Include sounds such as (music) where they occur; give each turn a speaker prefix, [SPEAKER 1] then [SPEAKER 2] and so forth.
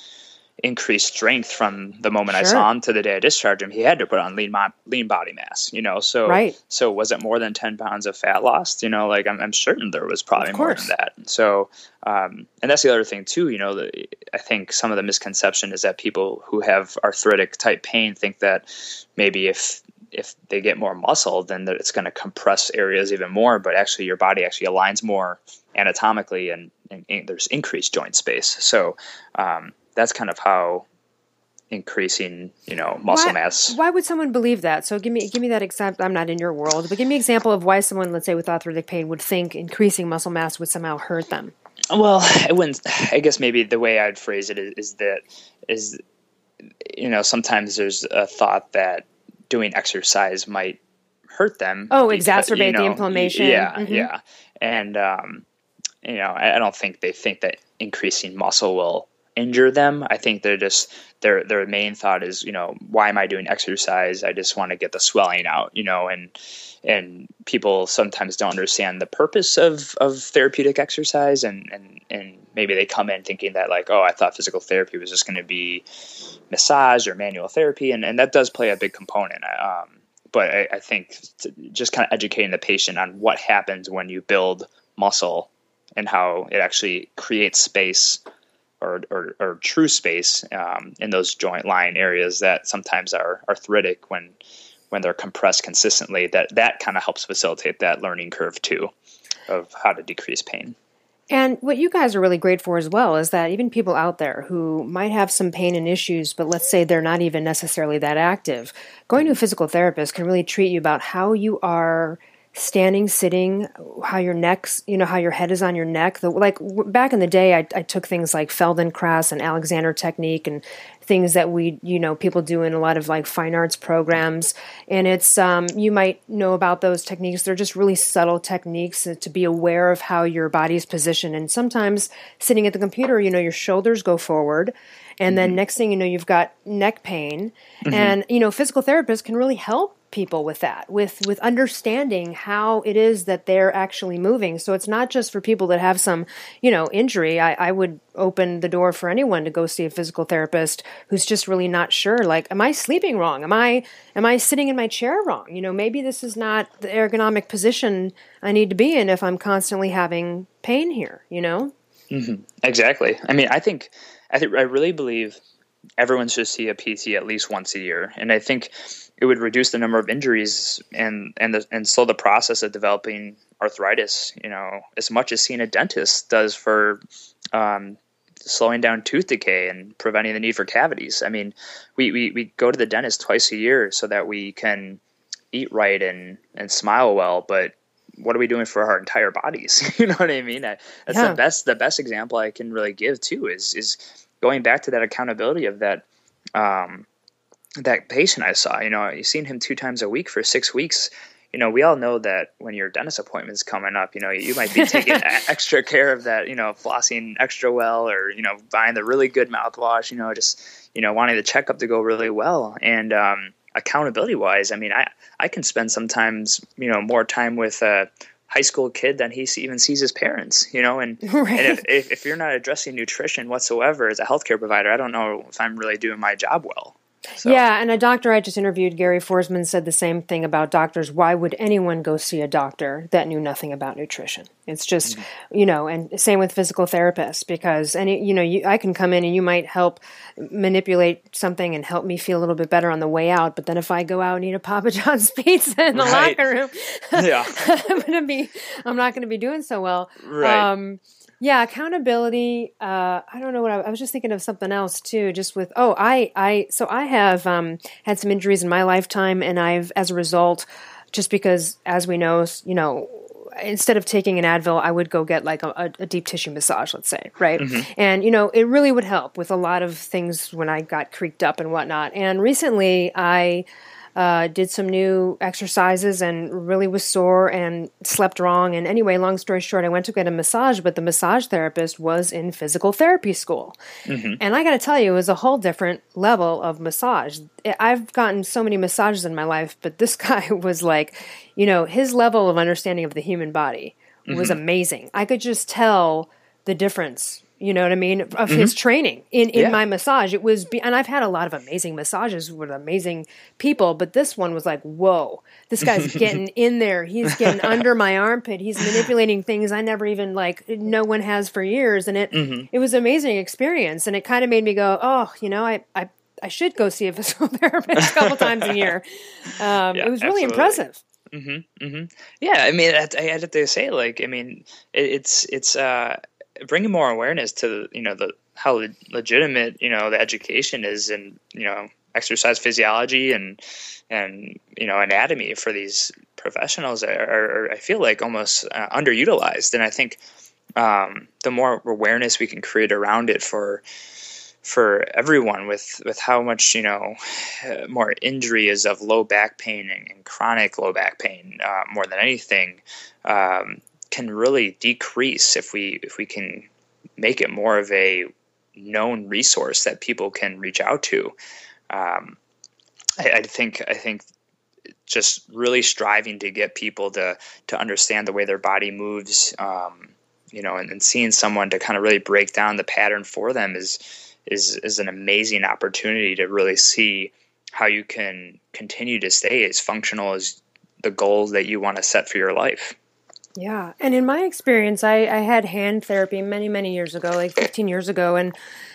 [SPEAKER 1] increased strength from the moment sure. I saw him to the day I discharged him. He had to put on lean mo- lean body mass, you know. So
[SPEAKER 2] right.
[SPEAKER 1] so was it more than ten pounds of fat lost? You know, like I'm, I'm certain there was probably more than that. So um, and that's the other thing too. You know, the, I think some of the misconception is that people who have arthritic type pain think that maybe if if they get more muscle, then that it's going to compress areas even more. But actually, your body actually aligns more anatomically, and, and, and there's increased joint space. So um, that's kind of how increasing you know muscle
[SPEAKER 2] why,
[SPEAKER 1] mass
[SPEAKER 2] why would someone believe that? So give me give me that example i'm not in your world but give me an example of why someone let's say with arthritic pain would think increasing muscle mass would somehow hurt them.
[SPEAKER 1] Well i wouldn't i guess maybe the way i'd phrase it is, is that is you know sometimes there's a thought that doing exercise might hurt them
[SPEAKER 2] oh exacerbate you know, the inflammation.
[SPEAKER 1] yeah mm-hmm. yeah. And um you know I, I don't think they think that increasing muscle will injure them. I think they're just their their main thought is, you know, why am I doing exercise? I just want to get the swelling out, you know, and and people sometimes don't understand the purpose of of therapeutic exercise and and and maybe they come in thinking that like, oh, I thought physical therapy was just going to be massage or manual therapy, and and that does play a big component. Um, but I, I think just kind of educating the patient on what happens when you build muscle and how it actually creates space or, or, or true space um, in those joint line areas that sometimes are arthritic when when they're compressed consistently that that kind of helps facilitate that learning curve too of how to decrease pain.
[SPEAKER 2] And what you guys are really great for as well is that even people out there who might have some pain and issues, but let's say they're not even necessarily that active, going to a physical therapist can really treat you about how you are standing, sitting, how your neck's, you know, how your head is on your neck. The, like back in the day, I, I took things like Feldenkrais and Alexander technique and things that we, you know, people do in a lot of like fine arts programs. And it's, um, you might know about those techniques. They're just really subtle techniques to be aware of how your body's positioned. And sometimes sitting at the computer, you know, your shoulders go forward and then mm-hmm. next thing you know you've got neck pain mm-hmm. and you know physical therapists can really help people with that with with understanding how it is that they're actually moving. So it's not just for people that have some you know injury. I, I would open the door for anyone to go see a physical therapist who's just really not sure like am i sleeping wrong? Am i am i sitting in my chair wrong? You know maybe this is not the ergonomic position i need to be in if i'm constantly having pain here you know?
[SPEAKER 1] Mm-hmm. exactly. I mean i think i think i really believe everyone should see a pt at least once a year. And i think it would reduce the number of injuries and and the, and slow the process of developing arthritis. You know, as much as seeing a dentist does for um, slowing down tooth decay and preventing the need for cavities. I mean, we, we, we go to the dentist twice a year so that we can eat right and, and smile well, but what are we doing for our entire bodies? (laughs) you know what I mean? That's yeah. the best, the best example I can really give too is, is going back to that accountability of that, um, that patient I saw, you know, you've seen him two times a week for six weeks. You know, we all know that when your dentist appointment's coming up, you know, you might be taking (laughs) extra care of that, you know, flossing extra well or, you know, buying the really good mouthwash, you know, just, you know, wanting the checkup to go really well. And um, accountability wise, I mean, I, I can spend sometimes, you know, more time with a high school kid than he even sees his parents, you know, and, right. (laughs) and if, if, if you're not addressing nutrition whatsoever as a healthcare provider, I don't know if I'm really doing my job well.
[SPEAKER 2] So. Yeah, and a doctor I just interviewed, Gary Foresman, said the same thing about doctors. Why would anyone go see a doctor that knew nothing about nutrition? It's just, mm-hmm. you know, and same with physical therapists because any, you know, you, I can come in and you might help manipulate something and help me feel a little bit better on the way out. But then if I go out and eat a Papa John's (laughs) pizza in the right. locker room, (laughs) yeah, I'm gonna be, I'm not gonna be doing so well.
[SPEAKER 1] Right. Um,
[SPEAKER 2] Yeah, accountability. Uh, I don't know what I, I, was just thinking of something else too. Just with oh, I I so I have um, had some injuries in my lifetime, and I've as a result, just because as we know, you know, instead of taking an Advil, I would go get like a, a deep tissue massage, let's say, right? Mm-hmm. And you know, it really would help with a lot of things when I got creaked up and whatnot. And recently, I uh, did some new exercises and really was sore and slept wrong. And anyway, long story short, I went to get a massage, but the massage therapist was in physical therapy school. Mm-hmm. And I got to tell you, it was a whole different level of massage. I've gotten so many massages in my life, but this (laughs) guy was like, you know, his level of understanding of the human body was mm-hmm. amazing. I could just tell the difference you know what I mean, of mm-hmm. his training in, in yeah. my massage. It was, and I've had a lot of amazing massages with amazing people, but this one was like, whoa, this guy's (laughs) getting in there. He's getting under my armpit. He's manipulating things I never even like, no one has for years. And it, mm-hmm. it was an amazing experience. And it kind of made me go, oh, you know, I, I, I should go see a (laughs) physical therapist a couple times a year. Um, yeah, it was really absolutely. impressive.
[SPEAKER 1] Mm-hmm, mm-hmm. Yeah, I mean, I, I had to say, like, I mean, it, it's it's uh, bringing more awareness to you know the how le- legitimate you know the education is in you know exercise physiology and and you know anatomy for these professionals are, are I feel like almost uh, underutilized. And I think um, the more awareness we can create around it for for everyone with with how much you know (sighs) more injury is of low back pain and, and chronic low back pain uh, more than anything um, can really decrease if we if we can make it more of a known resource that people can reach out to. Um, I, I, think I think just really striving to get people to to understand the way their body moves, um, you know, and, and, seeing someone to kind of really break down the pattern for them is is is an amazing opportunity to really see how you can continue to stay as functional as the goals that you want to set for your life.
[SPEAKER 2] Yeah. And in my experience, I, I had hand therapy many, many years ago, like 15 years ago. And